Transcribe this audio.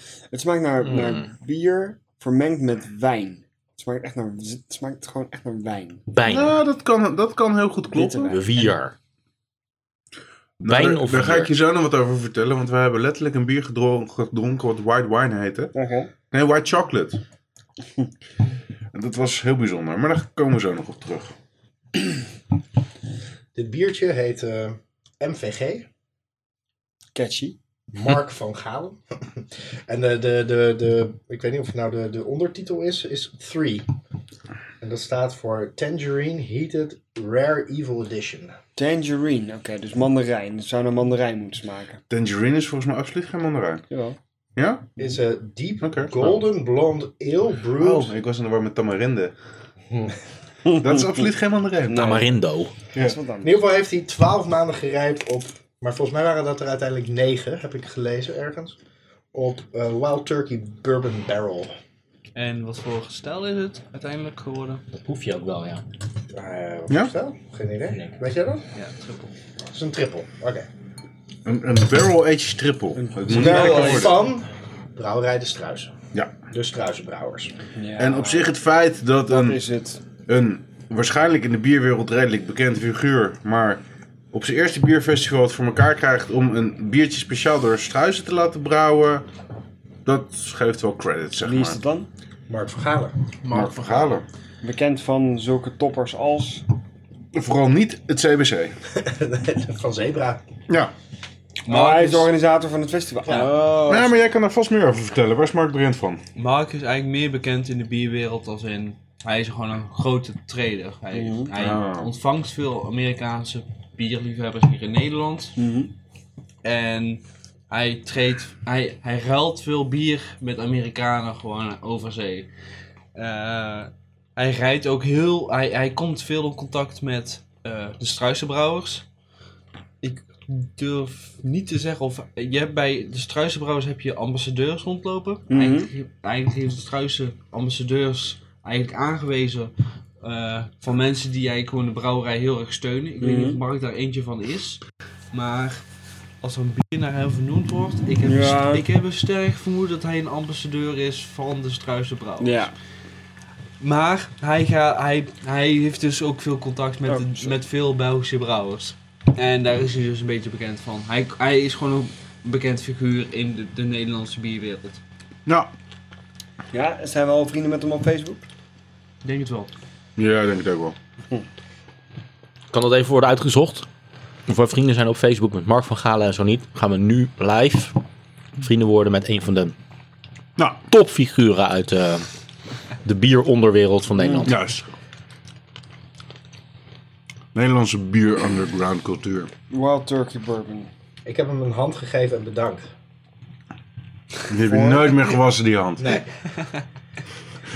Het smaakt naar, naar bier vermengd met wijn. Het smaakt, echt naar, het smaakt gewoon echt naar wijn. Wijn. Nou, dat kan, dat kan heel goed kloppen. eh, Witte Bier. Nou, Wijn daar, of eh, daar ga bier? ik je zo nog wat over vertellen, want we hebben letterlijk een bier gedro- gedronken wat white wine heette. Nee, white chocolate. en dat was heel bijzonder, maar daar komen we zo nog op terug. Dit biertje heet eh, MVG. Catchy. Mark van Galen. en de, de, de, de, ik weet niet of het nou de, de ondertitel is, is 3. En dat staat voor Tangerine Heated Rare Evil Edition. Tangerine. Oké, dus mandarijn. Het zou naar mandarijn moeten smaken. Tangerine is volgens mij absoluut geen mandarijn. Jawel. Ja? Is a deep Oké. nou. golden blonde ale brewed. Oh, ik was in de war met tamarinde. Nou, Dat is absoluut geen mandarijn. Tamarindo. Dat is wat dan. In ieder geval heeft hij 12 maanden gerijpt op, maar volgens mij waren dat er uiteindelijk 9, heb ik gelezen ergens. Op eh, Wild Turkey Bourbon Barrel. En wat voor gestel is het uiteindelijk geworden? Dat proef je ook wel, ja. Eh, wat Ja? is dat? Geen idee. Weet jij dat? Ja, triple. Dat is een triple. Oké. Een, een barrel aged triple. Het moet niet Barrel lekker worden. van Brouwerij de Struisen. Ja. De Struisenbrouwers. Ja, En op zich het feit dat dat een, is het. een waarschijnlijk in de bierwereld redelijk bekend figuur, maar op zijn eerste bierfestival het voor elkaar krijgt om een biertje speciaal door struisen te laten brouwen, dat geeft wel credit, zeg Wie is maar. dat dan? Mark van Galen. Mark van Galen. Bekend van zulke toppers als... Vooral niet het CBC. van Zebra. Ja. Maar Nou, hij is de organisator van het festival. Oh, Nee, maar jij kan daar vast meer over vertellen. Waar is Mark Brent van? Mark is eigenlijk meer bekend in de bierwereld als in. Hij is gewoon een grote trader. Hij, hij Ah. ontvangt veel Amerikaanse bierliefhebbers hier in Nederland. En hij, treedt, hij, hij ruilt veel bier met Amerikanen gewoon over zee. Eh, hij rijdt ook heel. Hij, hij komt veel in contact met eh, de Struisenbrouwers. Ik durf niet te zeggen of. eh, Je hebt bij de Struisenbrouwers heb je ambassadeurs rondlopen. Mhm. eigenlijk, eigenlijk heeft de Struisen ambassadeurs eigenlijk aangewezen. eh, van mensen die eigenlijk gewoon de brouwerij heel erg steunen. Ik weet niet Mhm. of Mark daar eentje van is. Maar als er een bier naar hem vernoemd wordt, ik heb, Ja. ik heb een sterk vermoeden dat hij een ambassadeur is van de Struisenbrouwers. Ja. Maar hij, ga, hij, hij heeft dus ook veel contact met, Oh, sorry. met veel Belgische brouwers. En daar is hij dus een beetje bekend van. Hij, hij is gewoon een bekend figuur in de, de Nederlandse bierwereld. Nou, ja, zijn we al vrienden met hem op Facebook? Ik denk het wel. ja, ik denk het ook wel. Kan dat even worden uitgezocht? Of we vrienden zijn op Facebook met Mark van Galen en zo niet. Gaan we nu live vrienden worden met een van de Nou, topfiguren uit eh, de bieronderwereld van Nederland. juist. Nederlandse bier underground cultuur. Wild Turkey Bourbon. Ik heb hem een hand gegeven en bedankt. Die heb je nooit meer gewassen, die hand. Nee.